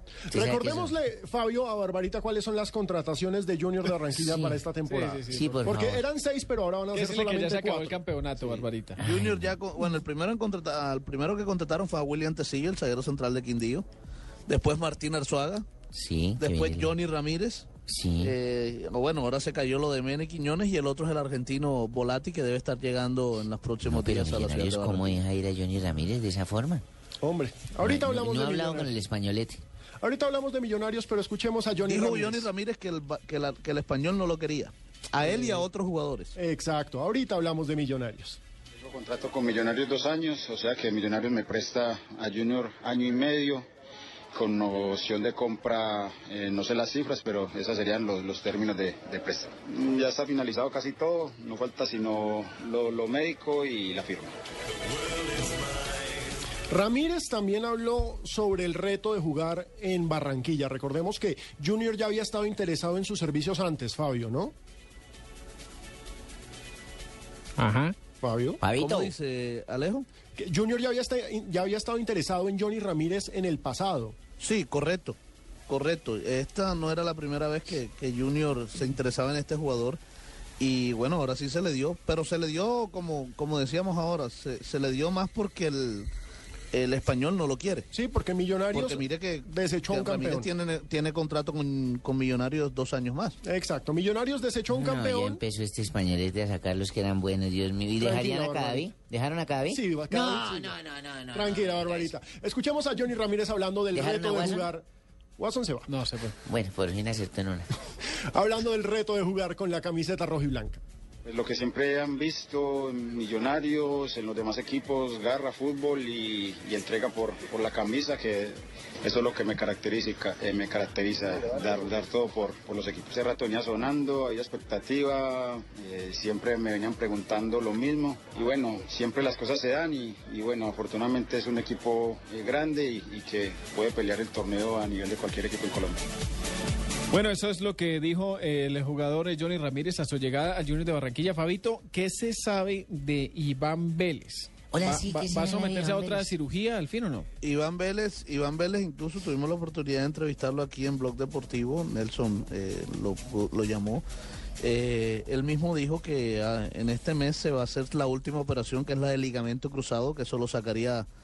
Usted sabe que eso- Recordémosle, Fabio, a Barbarita cuáles son las contrataciones de Junior de Barranquilla Sí. para esta temporada. Sí, sí, Sí, por Porque favor. eran seis, pero ahora van a ser Decirle que ya se solamente acabó el cuatro. campeonato, Barbarita. Junior ya, con- bueno, el primero, en contrata- al primero que contrataron fue a William Tecillo, el zaguero central de Quindío. Después Martín Arzuaga. Sí, qué Después bien. Johnny Ramírez. Sí. Eh, bueno, ahora se cayó lo de Mene Quiñones y el otro es el argentino Volati que debe estar llegando en los próximos No, pero días a la ciudad de Millonarios, ¿cómo Barranquilla. deja ir a Johnny Ramírez de esa forma? Hombre, ahorita No, hablamos No de ha hablado con el millonarios. españolete. Ahorita hablamos de millonarios, pero escuchemos a Johnny Dijo Ramírez. Johnny Ramírez que el, ba- que la- que el español no lo quería. A él y Eh, a otros jugadores. Exacto, ahorita hablamos de millonarios. Tengo contrato con Millonarios dos años, o sea que Millonarios me presta a Junior año y medio con opción de compra, eh, no sé las cifras, pero esos serían los, los términos de, de préstamo. Mm, Ya está finalizado casi todo, no falta sino lo, lo médico y la firma. Ramírez también habló sobre el reto de jugar en Barranquilla. Recordemos que Junior ya había estado interesado en sus servicios antes, Fabio, ¿no? Ajá. Fabio. Ah. ¿Cómo Fabito, dice Alejo? Que Junior ya había, esta- ya había estado interesado en Johnny Ramírez en el pasado. Sí, correcto, correcto. Esta no era la primera vez que, que Junior se interesaba en este jugador. Y bueno, ahora sí se le dio, pero se le dio, como, como decíamos ahora, se, se le dio más porque el, el español no lo quiere. Sí, porque Millonarios Porque mire que, desechó a que un Ramírez campeón. tiene, tiene contrato con, con Millonarios dos años más. Exacto, Millonarios desechó a un No, ya campeón. empezó este españolete a sacar los que eran buenos, Dios mío. ¿Y Tranquila, dejarían a Barbarita. Cadaví? ¿Dejaron a Cadaví? Sí, a Cadaví, No, sí. no, no, no, no. Tranquila, no, no, Barbarita. Escuchemos a Johnny Ramírez hablando del ¿Dejaron reto a de Watson? jugar. Watson se va. No, se fue. Bueno, por fin acertó en una. Hablando del reto de jugar con la camiseta roja y blanca. Pues lo que siempre han visto en Millonarios, en los demás equipos, garra, fútbol y, y entrega por, por la camisa, que eso es lo que me caracteriza, y ca- eh, me caracteriza dar, dar todo por, por los equipos. Ese rato venía sonando, había expectativa, eh, siempre me venían preguntando lo mismo y bueno, siempre las cosas se dan y, y bueno, afortunadamente es un equipo eh, grande y- y que puede pelear el torneo a nivel de cualquier equipo en Colombia. Bueno, eso es lo que dijo eh, el jugador eh, Johnny Ramírez a su llegada al Junior de Barranquilla. Fabito, ¿qué se sabe de Iván Vélez? Hola, ¿Va, sí, va- ¿qué se va a sabe de someterse a Iván otra Vélez? cirugía al fin o no? Iván Vélez, Iván Vélez incluso tuvimos la oportunidad de entrevistarlo aquí en Blog Deportivo, Nelson eh, lo, lo llamó Eh, él mismo dijo que ah, en este mes se va a hacer la última operación, que es la de ligamento cruzado, que eso lo sacaría,